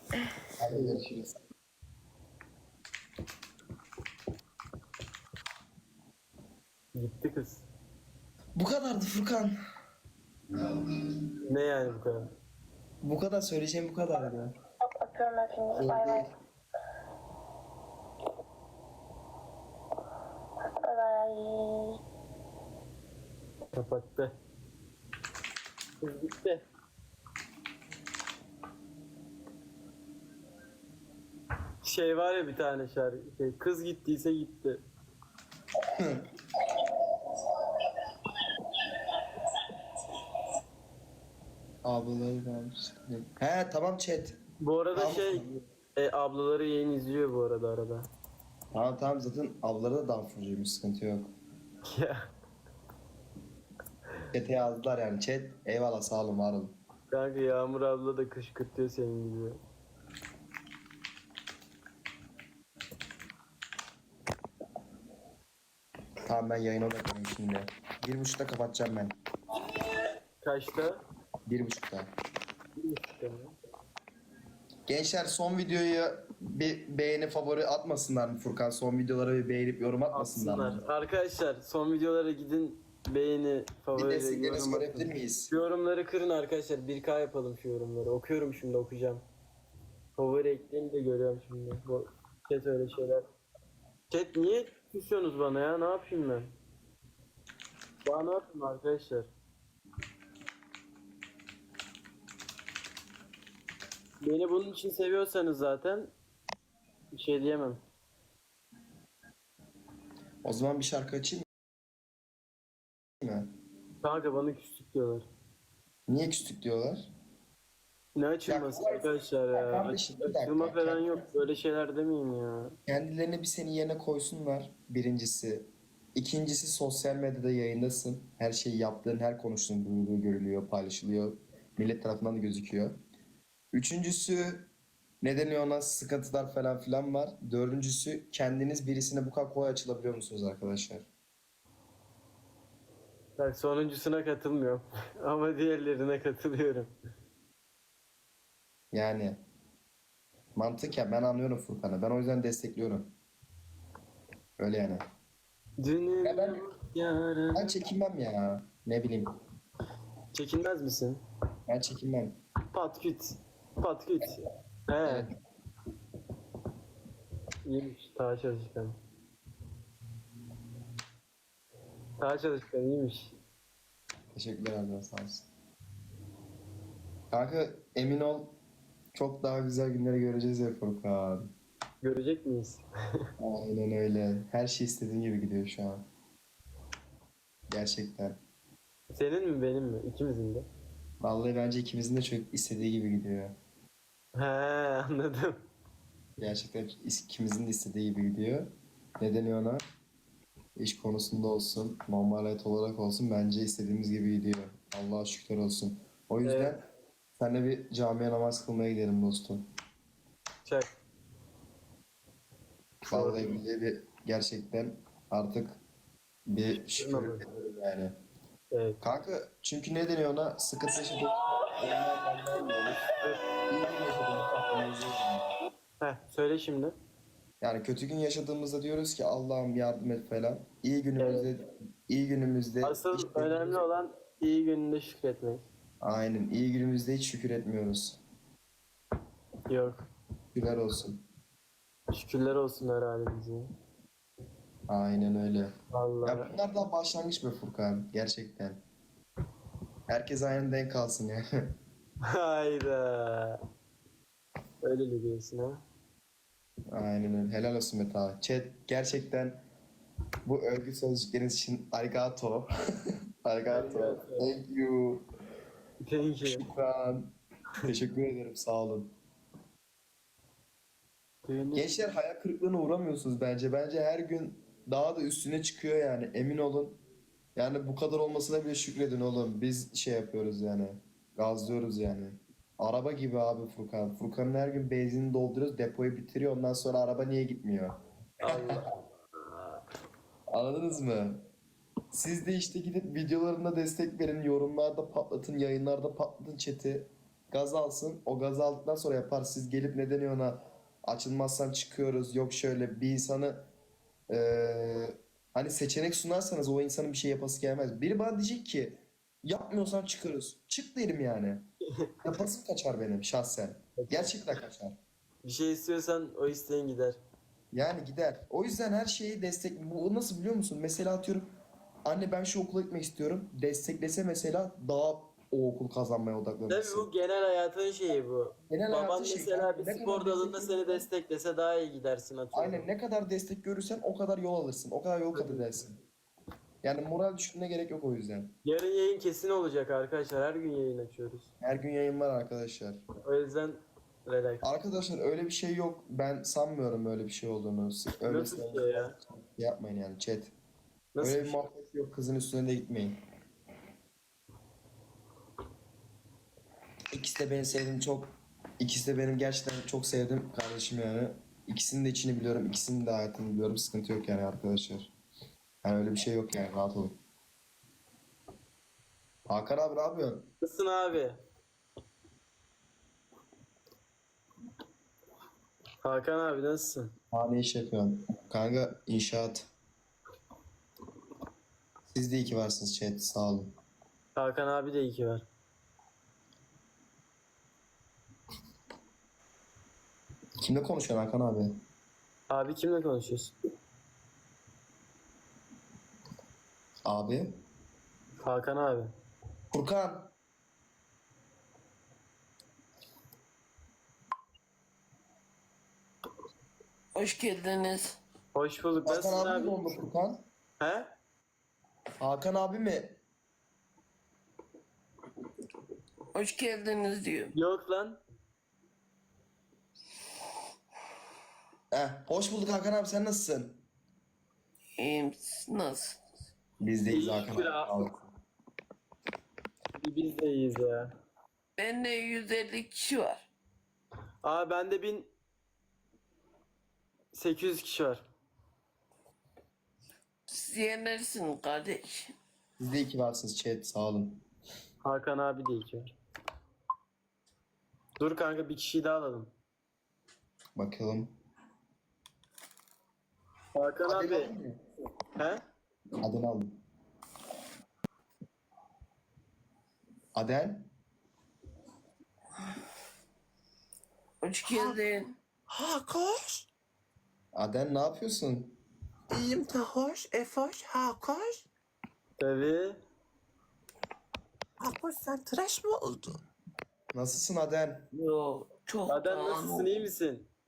Hadi görüşürüz. Gitti kız. Bu kadardı Furkan. Ne yani bu kadar? Bu kadar söyleyeceğim bu kadardı. Öpüyorum hepinizi. Bay bay. Bay bay. Kapattı. Kız gitti. Şey var ya bir tane şarkı. Şey, kız gittiyse gitti. Ablaları kalmış. He tamam chat. Bu arada Tamam. şey e, ablaları yayın izliyor bu arada arada. Tamam tamam zaten ablaları da danfurcuymuş sıkıntı yok. Ya Chat'e yazdılar yani chat. Eyvallah sağ olun var olun. kanka Yağmur abla da kışkırtıyor senin gibi. Tamam ben yayına bakıyorum şimdi. Bir buçukta kapatacağım ben. Kaçta? Bir buçukta. Bir? Gençler son videoyu bir beğeni favori atmasınlar mı Furkan? Son videolara bir beğenip yorum atmasınlar mı? Arkadaşlar son videolara gidin beğeni, Bir favori, desteklerinizi yorum görebilir atın. miyiz? Şu yorumları kırın arkadaşlar. 1K yapalım şu yorumları. Okuyorum şimdi okuyacağım. Favori ekleyin de görüyorum şimdi. Bu chat öyle şeyler. Chat niye küsüyorsunuz bana ya? Ne yapayım ben? Bana ne yapayım arkadaşlar? Beni bunun için seviyorsanız zaten bir şey diyemem. O zaman bir şarkı açayım mı? Kanka bana küstük diyorlar. Niye küstük diyorlar? Ne açılması arkadaşlar Ya ya. kardeşim, bir dakika. Açılma falan yok. Böyle şeyler demeyin ya. Kendilerini bir senin yerine koysunlar. Birincisi. İkincisi sosyal medyada yayındasın. Her şeyi yaptığın, her konuştuğun duyuluyor, görülüyor, paylaşılıyor. Millet tarafından da gözüküyor. Üçüncüsü ne deniyor ona sıkıntılar falan filan var. Dördüncüsü kendiniz birisine bu kadar kolay açılabiliyor musunuz arkadaşlar? Bak sonuncusuna katılmıyorum. Ama diğerlerine katılıyorum. Yani mantıken ben anlıyorum Furkan'ı. Ben o yüzden destekliyorum. Öyle yani. Dünün Ya ben- yarın. Ben çekinmem ya. Ne bileyim. Çekinmez misin? Ben çekinmem. Pat küt. Pat küt. He. İyiymiş. Daha çalışkan. Daha çalışkan iyiymiş. Teşekkürler abi sağ olsun. Kanka emin ol çok daha güzel günleri göreceğiz ya Furkan. Görecek miyiz? Aynen öyle. Her şey istediğin gibi gidiyor şu an. Gerçekten. Senin mi benim mi? İkimizin de. Vallahi bence ikimizin de çok istediği gibi gidiyor. He anladım. Gerçekten ikimizin de istediği gibi gidiyor. Nedeni ona iş konusunda olsun, normal hayat olarak olsun bence istediğimiz gibi gidiyor. Allah'a şükür olsun. O yüzden Evet. seninle bir camiye namaz kılmaya gidelim dostum. Çak. Vallahi billahi bir gerçekten artık bir şükür yani. Evet. Kanka çünkü ne deniyor ona? Sıkıntı yaşadık. Heh, söyle şimdi. Yani kötü gün yaşadığımızda diyoruz ki Allah'ım yardım et falan. İyi günümüzde iyi günümüzde Asıl hiç- önemli olan iyi gününde şükretmek. Aynen. iyi günümüzde hiç şükür etmiyoruz. Yok. Şükürler olsun. Şükürler olsun her halimize. Aynen öyle. Vallahi. Ya bunlar daha başlangıç be Furkan. Gerçekten. Herkes aynı denk kalsın ya. Hayda. Öyle mi diyorsun ha? Aynen öyle. Helal olsun Mete abi. Chat gerçekten bu övgü sözcükleriniz için arigato. arigato. Arigato. Thank you. Thank you. Şükran. Teşekkür ederim. Sağ olun. Düğünü- Gençler hayal kırıklığına uğramıyorsunuz bence. Bence her gün daha da üstüne çıkıyor yani. Emin olun. Yani bu kadar olmasına bile şükredin oğlum. Biz şey yapıyoruz yani. Gazlıyoruz yani. Araba gibi abi Furkan. Furkan'ın her gün benzinini dolduruyoruz. Depoyu bitiriyor. Ondan sonra araba niye gitmiyor? Allah. Anladınız mı? Siz de işte gidip videolarına destek verin. Yorumlarda patlatın. Yayınlarda patlatın chat'i. Gaz alsın. O gaz aldıktan sonra yapar. Siz gelip ne deniyor ona açılmazsan çıkıyoruz. Yok şöyle bir insanı eee, hani seçenek sunarsanız o insanın bir şey yapası gelmez. Biri bana diyecek ki yapmıyorsan çıkarız. Çık derim yani. Yapasım kaçar benim şahsen. Gerçekten kaçar. Bir şey istiyorsan o isteğin gider. Yani gider. O yüzden her şeyi destek... Bu nasıl biliyor musun? Mesela atıyorum anne ben şu okula gitmek istiyorum. Desteklese mesela daha o okul kazanmaya Tabii odaklanırsın. bu genel hayatın şeyi bu. Genel Baban hayatın şey, mesela bir ne kadar spor dalında destek- seni desteklese daha iyi gidersin atıyorum. Aynen ne kadar destek görürsen o kadar yol alırsın. O kadar yol kat edersin. Yani moral düşürmene gerek yok o yüzden. Yarın yayın kesin olacak arkadaşlar. Her gün yayın açıyoruz. Her gün yayın var arkadaşlar. O yüzden relax. Arkadaşlar öyle bir şey yok. Ben sanmıyorum öyle bir şey olduğunu. Siz Öyle Nasıl bir şey ya? yapmayın yani chat. Nasıl öyle bir bir şey? muhabbet yok. Kızın üstüne de gitmeyin. İkisi de beni sevdim çok. İkisi de benim gerçekten çok sevdim kardeşim yani. İkisinin de içini biliyorum. ikisinin de hayatını biliyorum. Sıkıntı yok yani arkadaşlar. Yani öyle bir şey yok yani. Rahat olun. Hakan abi ne yapıyorsun? Nasılsın abi? Hakan abi nasılsın? Ha ne iş yapıyorsun? Kanka inşaat. Siz de iyi ki varsınız chat. Sağ olun. Hakan abi de iyi ki var. Kimle konuşuyorsun Hakan abi? Abi kimle konuşuyorsun? Abi. Hakan abi. Furkan. Hoş geldiniz. Hoş bulduk. Hakan Nasılsın abi mi abi? oldu Furkan? He? Hakan abi mi? Hoş geldiniz diyor. Yok lan. Eh, hoş bulduk Hakan abi sen nasılsın? İyiyim siz nasıl? Biz deyiz Hakan abi. abi. Sağ ol. Biz de iyiyiz ya. Bende 150 kişi var. Abi bende bin 800 kişi var. Siz yenersin kardeş. Siz de iyi ki varsınız chat sağ olun. Hakan abi de iyi ki var. Dur kanka bir kişiyi daha alalım. Bakalım. Hakan Adını abi. alayım mı? He? Adını aldım. Adel? Hoş geldin. Hakoş. Aden ne yapıyorsun? İyiyim Tahoş, Efoş, Hakoş. Tabii. Hakoş sen tıraş mı oldun? Nasılsın Aden? Yo çok Aden daha nasılsın iyi misin?